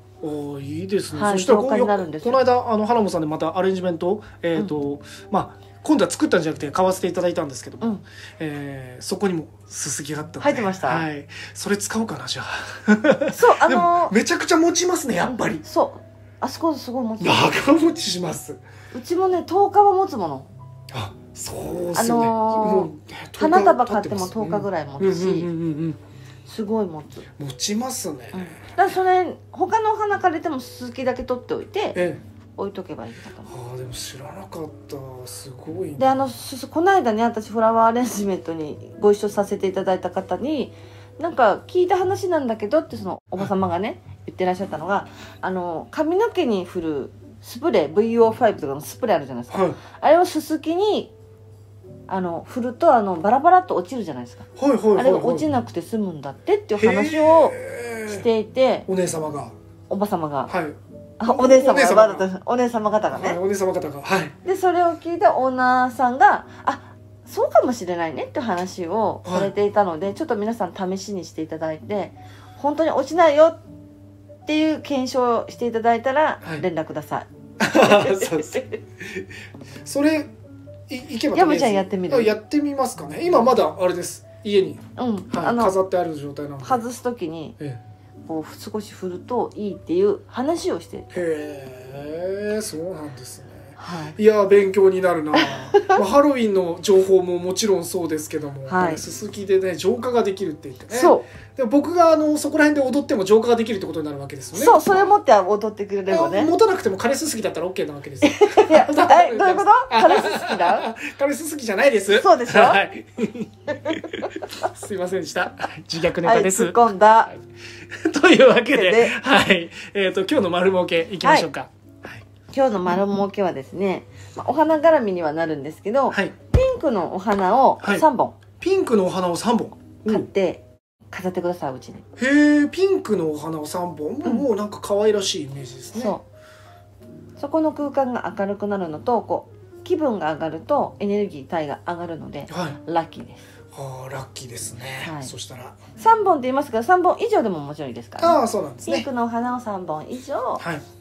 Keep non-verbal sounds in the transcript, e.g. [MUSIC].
おーいいですね、はいそしたら浄こ化うになるんですこよの間あの花本さんでまたアレンジメントをえっ、と、まあ今度は作ったんじゃなくて買わせていただいたんですけども、うんえーそこにもすすぎがあったので入ってましたはい、それ使おうかなじゃあそうあでのもめちゃくちゃ持ちますねやっぱり、そうあそこすごい持つ長持ちしますうちもね10日は持つものあそうですよね、あのーもう花束買っても10日ぐらいらい持つうんうんしうんすごい持つ、うん、持ちますね、うん、だからそれ他のお花借りてもすすきだけ取っておいてええ置いとけばいいかと思うああでも知らなかったすごいなであのすすこの間ね私フラワーアレンジメントにご一緒させていただいた方になんか聞いた話なんだけどってそのおば様がね言ってらっしゃったのがあの髪の毛に振るスプレー VO5 とかのスプレーあるじゃないですかはいあれをすすきにあの振るとあのバラバラっと落ちるじゃないですかはいはいはい、はい、あれが落ちなくて済むんだってっていう話をへーしていてお姉様がおば様がはいあお姉様お姉が様がわざとお姉様方がねはい、お姉様方がはいでそれを聞いたオーナーさんが「あそうかもしれないね」って話をされていたので、ちょっと皆さん試しにしていただいて本当に落ちないよっていう検証をしていただいたらはい連絡くださそうですい、それいいけば山ちゃんやってみるあやってみますかね今まだあれです家に、うんはいあの飾ってある状態なので外す時にえこう少し振るといいっていう話をして、えへえそうなんですねはい、いやー勉強に [LAUGHS] なるな、まあ、ハロウィンの情報ももちろんそうですけども、はいこれすすきでね浄化ができるって言ってねそうでも僕があのそこら辺で踊っても浄化ができるってことになるわけですよねそうそれ持って踊ってくれればあね持たなくても彼すすきだったら OK なわ [LAUGHS] けですよいやえどういう [LAUGHS] こと彼氏好きだ彼すすきじゃないですそうでしょはい、すいませんでした自 [LAUGHS] 虐ネはタいです、突っ込んだ [LAUGHS] というわけでではいえー、と今日の丸儲けいきましょうかはい、今日の丸儲けはですね、まあ、お花絡みにはなるんですけど、はい、ピンクのお花をはい3本ピンクのお花を3本買って飾ってくださいうちに、へえピンクのお花を3本、もううんもうなんか可愛らしいイメージですねそうそこの空間が明るくなるのとこう気分が上がるとエネルギー体が上がるのではいラッキーですあーラッキーですね、はいそしたら3本って言いますけど3本以上でももちろんいいですから、ね、ああそうなんですピンねクのお花を3本以上はい